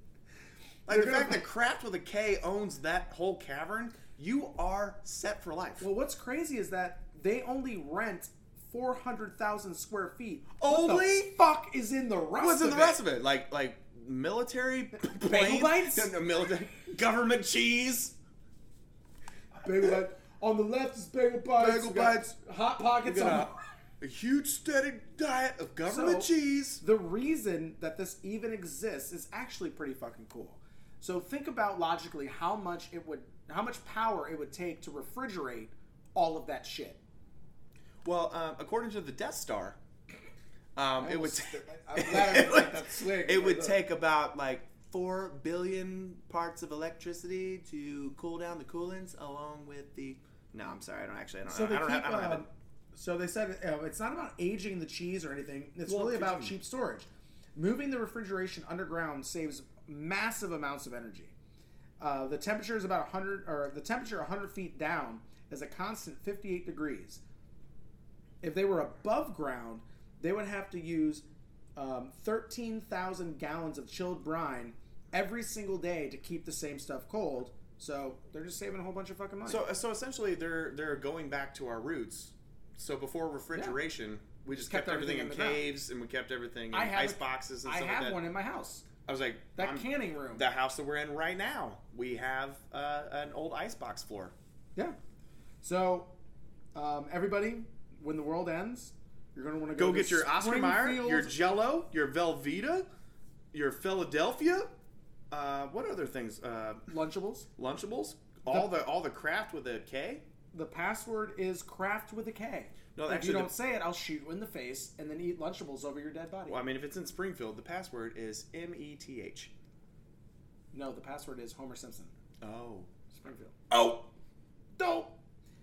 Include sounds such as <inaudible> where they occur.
Like They're the gonna fact that Kraft with a K owns that whole cavern, you are set for life. Well, what's crazy is that they only rent 400,000 square feet. What the Only? fuck is in the rest What's of in the it? rest of it? Like like military plane, bites? <laughs> No, military government cheese. Bagel bites. On the left is bagel bites. Bagel We got bites. Hot pockets. We On got a huge steady diet of government So, cheese. The reason that this even exists is actually pretty fucking cool. So think about logically how much it would, how much power it would take to refrigerate all of that shit. Well, um, according to the Death Star, um, it would. I'm glad I it would- <laughs> that swig. it would take about like four billion parts of electricity to cool down the coolants, along with the. No, I'm sorry, I don't actually. I don't. So I they don't, keep. have, I don't have it. um, so they said uh, it's not about aging the cheese or anything. It's Well, really about continue. cheap storage. Moving the refrigeration underground saves massive amounts of energy. Uh, the temperature is about 100, or the temperature 100 feet down is a constant 58 degrees. If they were above ground, they would have to use um, 13,000 gallons of chilled brine every single day to keep the same stuff cold. So they're just saving a whole bunch of fucking money. So, uh, so essentially, they're they're going back to our roots. So before refrigeration, we just kept, Kept everything in everything, the in ground. caves, and we kept everything in I have ice a- boxes and I stuff have like that. one in my house. I was like, That I'm- canning room. the house that we're in right now, we have uh, an old ice box floor. Yeah. So, um, everybody, when the world ends, you're gonna want to Go, go, to get your Oscar Mayer, Springfield- your Jello, your Velveeta, your Philadelphia. Uh, what other things? Uh, Lunchables. Lunchables. All the, all the craft with a K. the password is craft with a K. No, if actually, you the- don't say it, I'll shoot you in the face and then eat Lunchables over your dead body. Well, I mean, if it's in Springfield, the password is M E T H. No, the password is Homer Simpson. Oh. Springfield. Oh. Dope.